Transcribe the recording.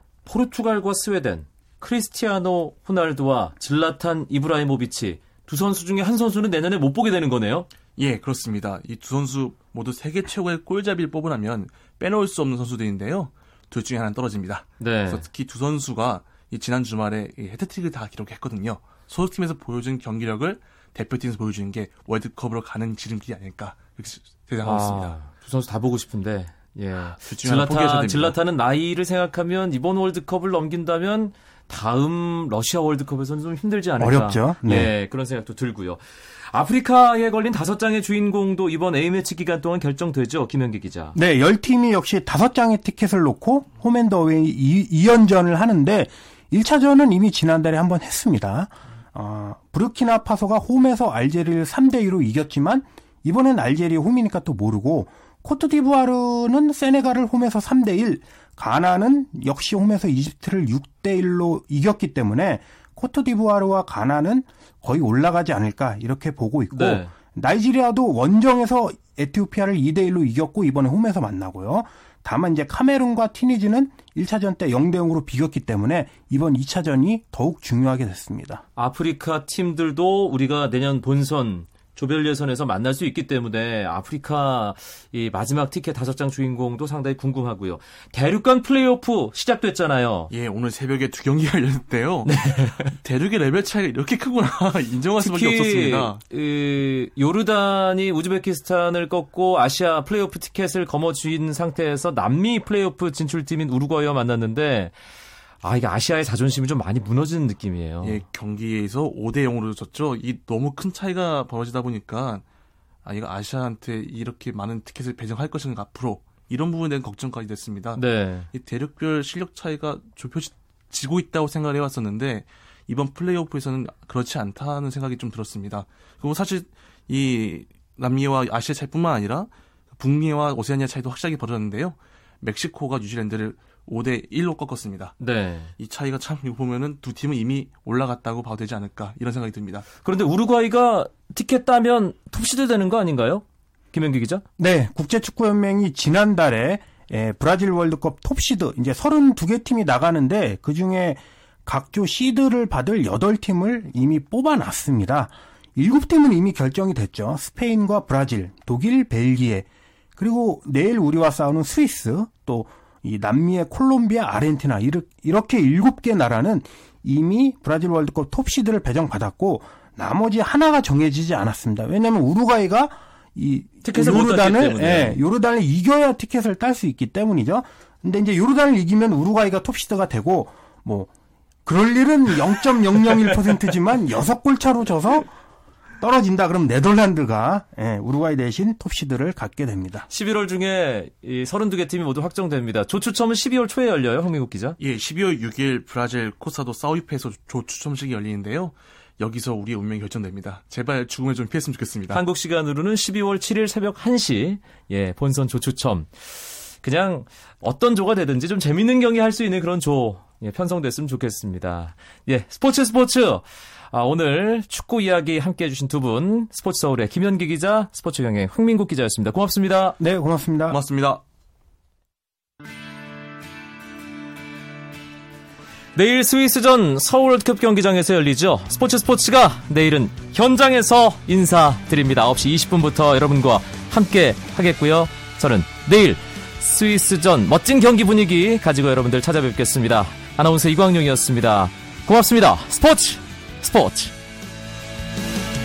포르투갈과 스웨덴 크리스티아노 호날두와 질라탄 이브라이모비치 두 선수 중에 한 선수는 내년에 못 보게 되는 거네요. 예, 그렇습니다. 이 두 선수 모두 세계 최고의 골잡이를 뽑으라면 빼놓을 수 없는 선수들인데요. 둘 중에 하나는 떨어집니다. 네. 그래서 특히 두 선수가 이 지난 주말에 헤트트릭을 다 기록했거든요. 소속팀에서 보여준 경기력을 대표팀에서 보여주는 게 월드컵으로 가는 지름길이 아닐까 이렇게 생각하고 아, 있습니다. 두 선수 다 보고 싶은데 예. 질라타, 질라타는 나이를 생각하면 이번 월드컵을 넘긴다면 다음 러시아 월드컵에서는 좀 힘들지 않을까. 어렵죠. 네. 네, 그런 생각도 들고요. 아프리카에 걸린 다섯 장의 주인공도 이번 A매치 기간 동안 결정되죠. 김현기 기자. 네, 10팀이 역시 다섯 장의 티켓을 놓고 홈앤더웨이 2연전을 하는데 1차전은 이미 지난달에 한 번 했습니다. 어, 부르키나 파소가 홈에서 알제리를 3대 2로 이겼지만 이번엔 알제리 홈이니까 또 모르고 코트디부아르는 세네갈을 홈에서 3대 1, 가나는 역시 홈에서 이집트를 6대 1로 이겼기 때문에 코트디부아르와 가나는 거의 올라가지 않을까 이렇게 보고 있고 네. 나이지리아도 원정에서 에티오피아를 2대 1로 이겼고 이번에 홈에서 만나고요. 다만 이제 카메룬과 티니지는 1차전 때 0대 0으로 비겼기 때문에 이번 2차전이 더욱 중요하게 됐습니다. 아프리카 팀들도 우리가 내년 본선 조별 예선에서 만날 수 있기 때문에 아프리카 이 마지막 티켓 다섯 장 주인공도 상당히 궁금하고요. 대륙간 플레이오프 시작됐잖아요. 예, 오늘 새벽에 두 경기가 열렸는데요. 네. 대륙의 레벨 차이가 이렇게 크구나 인정할 수밖에 없었습니다. 이, 요르단이 우즈베키스탄을 꺾고 아시아 플레이오프 티켓을 거머쥔 상태에서 남미 플레이오프 진출팀인 우루과이와 만났는데 아, 이게 아시아의 자존심이 좀 많이 무너지는 느낌이에요. 예, 경기에서 5대 0으로 졌죠. 이 너무 큰 차이가 벌어지다 보니까 아, 이거 아시아한테 이렇게 많은 티켓을 배정할 것인가 앞으로 이런 부분에 대한 걱정까지 됐습니다. 네. 이 대륙별 실력 차이가 좁혀지고 있다고 생각을 해왔었는데 이번 플레이오프에서는 그렇지 않다는 생각이 좀 들었습니다. 그리고 사실 이 남미와 아시아 차이뿐만 아니라 북미와 오세아니아 차이도 확실하게 벌어졌는데요. 멕시코가 뉴질랜드를 5대 1로 꺾었습니다. 네. 이 차이가 참 보면은 두 팀은 이미 올라갔다고 봐도 되지 않을까 이런 생각이 듭니다. 그런데 우루과이가 티켓 따면 톱시드 되는 거 아닌가요? 김현기 기자? 네, 국제축구연맹이 지난달에 예, 브라질 월드컵 톱시드 이제 32개 팀이 나가는데 그 중에 각조 시드를 받을 8팀을 이미 뽑아놨습니다. 7팀은 이미 결정이 됐죠. 스페인과 브라질, 독일, 벨기에, 그리고 내일 우리와 싸우는 스위스, 또 이 남미의 콜롬비아, 아르헨티나 이렇게 일곱 개 나라는 이미 브라질 월드컵 톱시드를 배정받았고 나머지 하나가 정해지지 않았습니다. 왜냐하면 우루과이가 이 요르단을 예, 요르단을 이겨야 티켓을 딸 수 있기 때문이죠. 근데 이제 요르단을 이기면 우루과이가 톱시드가 되고 뭐 그럴 일은 0.001%지만 6골 차로 져서 떨어진다 그럼 네덜란드가 예, 우루과이 대신 톱시드를 갖게 됩니다. 11월 중에 이 32개 팀이 모두 확정됩니다. 조추첨은 12월 초에 열려요, 황민국 기자? 예, 12월 6일 브라질 코사도 사우이페에서 조추첨식이 열리는데요. 여기서 우리의 운명이 결정됩니다. 제발 죽음을 좀 피했으면 좋겠습니다. 한국 시간으로는 12월 7일 새벽 1시 예, 본선 조추첨. 그냥 어떤 조가 되든지 좀 재밌는 경기 할 수 있는 그런 조 예, 편성됐으면 좋겠습니다. 예, 스포츠 스포츠. 아, 오늘 축구 이야기 함께 해주신 두 분, 스포츠 서울의 김현기 기자, 스포츠 경의 흥민국 기자였습니다. 고맙습니다. 네, 고맙습니다. 고맙습니다. 내일 스위스전 서울월드컵 경기장에서 열리죠. 스포츠 스포츠가 내일은 현장에서 인사드립니다. 9시 20분부터 여러분과 함께 하겠고요. 저는 내일 스위스전 멋진 경기 분위기 가지고 여러분들 찾아뵙겠습니다. 아나운서 이광용이었습니다. 고맙습니다. 스포츠 스포츠